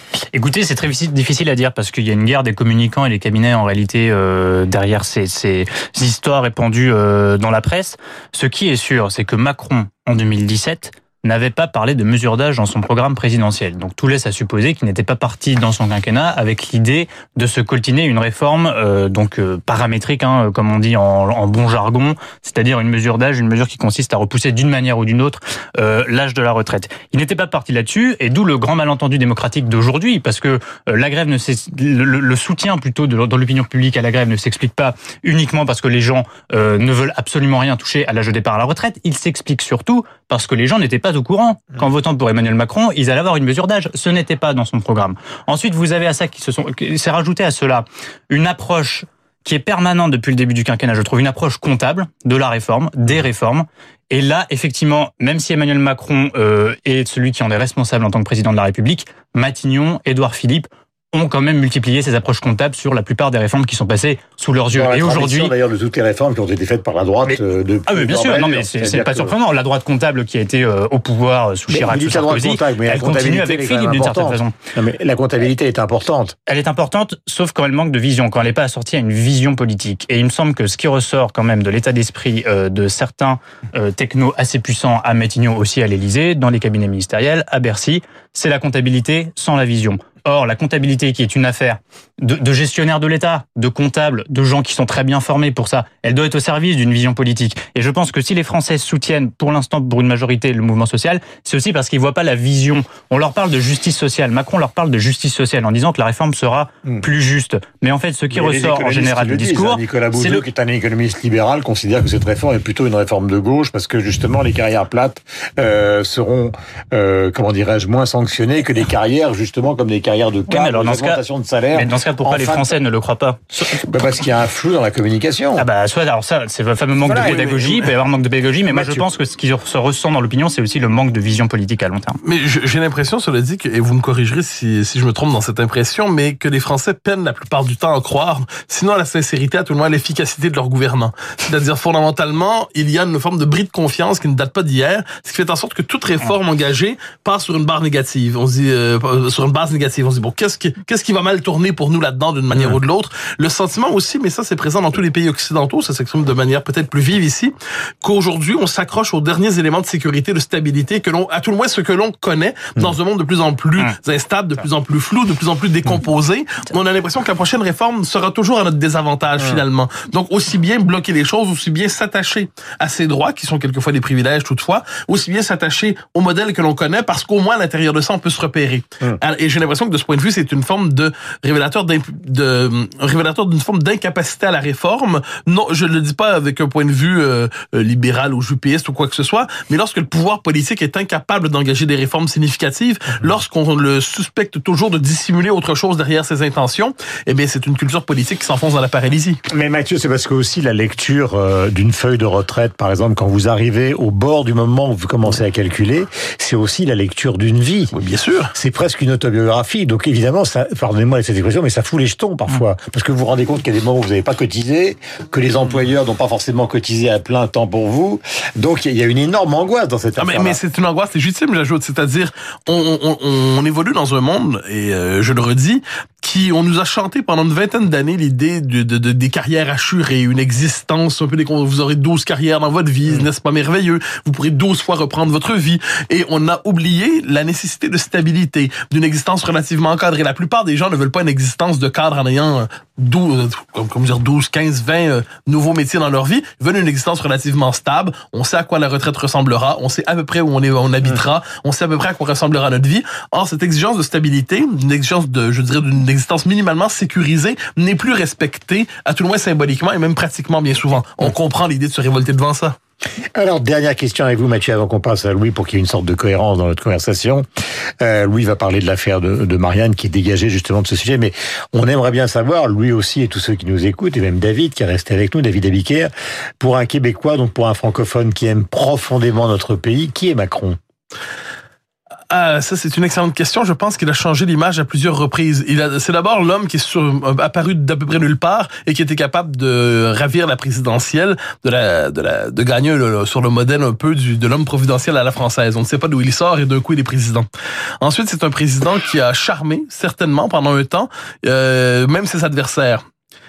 Écoutez, c'est très difficile à dire parce qu'il y a une guerre des communicants et les cabinets en réalité euh, derrière ces, ces, histoires répandues euh, dans la presse. Ce qui est sûr, c'est que Macron, en 2017, n'avait pas parlé de mesure d'âge dans son programme présidentiel. Donc tout laisse à supposer qu'il n'était pas parti dans son quinquennat avec l'idée de se coltiner une réforme euh, donc euh, paramétrique, hein, comme on dit en, bon jargon, c'est-à-dire une mesure d'âge, une mesure qui consiste à repousser d'une manière ou d'une autre euh, l'âge de la retraite. Il n'était pas parti là-dessus, et d'où le grand malentendu démocratique d'aujourd'hui, parce que la grève ne le, le, soutien plutôt de, dans l'opinion publique à la grève ne s'explique pas uniquement parce que les gens ne veulent absolument rien toucher à l'âge de départ à la retraite. Il s'explique surtout parce que les gens n'étaient pas au courant qu'en votant pour Emmanuel Macron, ils allaient avoir une mesure d'âge. Ce n'était pas dans son programme. Ensuite, vous avez à ça qui se sont, c'est rajouté à cela une approche qui est permanente depuis le début du quinquennat, je trouve, une approche comptable de la réforme, des réformes. Et là, effectivement, même si Emmanuel Macron euh, est celui qui en est responsable en tant que président de la République, Matignon, Édouard Philippe ont quand même multiplié ces approches comptables sur la plupart des réformes qui sont passées sous leurs yeux. et aujourd'hui, d'ailleurs, de toutes les réformes qui ont été faites par la droite euh, de ah oui, bien sûr, non mais c'est pas surprenant. La droite comptable qui a été euh, au pouvoir sous Chirac, sous Sarkozy, elle continue avec Philippe d'une certaine façon. Non, mais la comptabilité est importante. Elle est importante, sauf quand elle manque de vision, quand elle n'est pas assortie à une vision politique. Et il me semble que ce qui ressort quand même de l'état d'esprit euh, de certains technos assez puissants à Matignon, aussi à l'Élysée, dans les cabinets ministériels, à Bercy, c'est la comptabilité sans la vision. Or, la comptabilité, qui est une affaire de, de gestionnaires de l'État, de comptables, de gens qui sont très bien formés pour ça, elle doit être au service d'une vision politique. Et je pense que si les Français soutiennent pour l'instant pour une majorité le mouvement social, c'est aussi parce qu'ils voient pas la vision. On leur parle de justice sociale. Macron leur parle de justice sociale en disant que la réforme sera hmm. plus juste. Mais en fait, ce qui ressort en général du discours, hein. Nicolas Bouzou, qui est un économiste libéral, considère que cette réforme est plutôt une réforme de gauche parce que justement les carrières plates euh, seront, euh, comment dirais-je, moins sanctionnées que des carrières justement comme des carrières de cadre, alors, de salaire. Mais dans ce cas, pourquoi les Français ne le croient pas bah Parce qu'il y a un flou dans la communication. Ah bah soit alors ça, c'est le fameux manque de pédagogie. il peut y avoir un manque de pédagogie, mais moi je pense que ce qui se ressent dans l'opinion, c'est aussi le manque de vision politique à long terme. Mais j'ai l'impression, cela dit, que, et vous me corrigerez si, si je me trompe dans cette impression, mais que les Français peinent la plupart du temps à croire, sinon à la sincérité, à tout le moins à l'efficacité de leur gouvernement. C'est-à-dire fondamentalement, il y a une forme de bris de confiance qui ne date pas d'hier, ce qui fait en sorte que toute réforme engagée passe sur une barre négative. On se dit euh, sur une base négative. On se dit bon, qu'est-ce qui qu'est-ce qui va mal tourner pour nous là-dedans d'une manière ou de l'autre? Le sentiment aussi, mais ça c'est présent dans tous les pays occidentaux, ça s'exprime de manière peut-être plus vive ici, qu'aujourd'hui on s'accroche aux derniers éléments de sécurité, de stabilité que l'on, à tout le moins ce que l'on connaît dans un monde de plus en plus instable, de plus en plus flou, de plus en plus décomposé. On a l'impression que la prochaine réforme sera toujours à notre désavantage finalement. Donc aussi bien bloquer les choses, aussi bien s'attacher à ces droits qui sont quelquefois des privilèges toutefois, aussi bien s'attacher au modèle que l'on connaît parce qu'au moins à l'intérieur de ça on peut se repérer. Et j'ai l'impression que de ce point de vue, c'est une forme de révélateur de, révélateur d'une forme d'incapacité à la réforme. Non, je ne le dis pas avec un point de vue euh, euh, libéral ou jupéiste ou quoi que ce soit, mais lorsque le pouvoir politique est incapable d'engager des réformes significatives, mhm. lorsqu'on le suspecte toujours de dissimuler autre chose derrière ses intentions, eh bien, c'est une culture politique qui s'enfonce dans la paralysie. Mais Mathieu, c'est parce que aussi la lecture euh, d'une feuille de retraite, par exemple, quand vous arrivez au bord du moment où vous commencez à calculer, c'est aussi la lecture d'une vie. Oui, bien sûr. C'est presque une autobiographie. Donc évidemment, ça, pardonnez-moi cette expression, mais ça fout les jetons parfois. Mm. Parce que vous vous rendez compte qu'il y a des moments où vous n'avez pas cotisé, que les employeurs n'ont pas forcément cotisé à plein temps pour vous. Donc il y a une énorme angoisse dans cette affaire. Mais, mais c'est une angoisse légitime, j'ajoute. C'est-à-dire, on, on, on, évolue dans un monde, et euh, je le redis, qui on nous a chanté pendant une vingtaine d'années l'idée de, de, de, des carrières assurées, une existence un peu des vous aurez 12 carrières dans votre vie, mm. n'est-ce pas merveilleux? Vous pourrez 12 fois reprendre votre vie et on a oublié la nécessité de stabilité, d'une existence relativement encadrée. La plupart des gens ne veulent pas une existence de cadre en ayant 12 euh, comme, dire 12, 15, 20 nouveaux métiers dans leur vie, ils veulent une existence relativement stable, on sait à quoi la retraite ressemblera, on sait à peu près où on est on habitera, mm. on sait à peu près à quoi ressemblera notre vie. Or cette exigence de stabilité, une exigence de je dirais d'une minimalement sécurisée n'est plus respectée, à tout le moins symboliquement et même pratiquement bien souvent. On comprend l'idée de se révolter devant ça. Alors, dernière question avec vous, Mathieu, avant qu'on passe à Louis pour qu'il y ait une sorte de cohérence dans notre conversation. Euh, Louis va parler de l'affaire de, de, Marianne qui est dégagée justement de ce sujet, mais on aimerait bien savoir, lui aussi et tous ceux qui nous écoutent, et même David qui est resté avec nous, David Abiker, pour un Québécois, donc pour un francophone qui aime profondément notre pays, qui est Macron? Ah, ça c'est une excellente question. Je pense qu'il a changé l'image à plusieurs reprises. Il c'est d'abord l'homme qui est sur, euh, apparu d'à peu près nulle part et qui était capable de ravir la présidentielle, de la, de la, de gagner sur le modèle un peu du, de l'homme providentiel à la française. On ne sait pas d'où il sort et d'un coup il est président. Ensuite, c'est un président qui a charmé certainement pendant un temps, euh, même ses adversaires.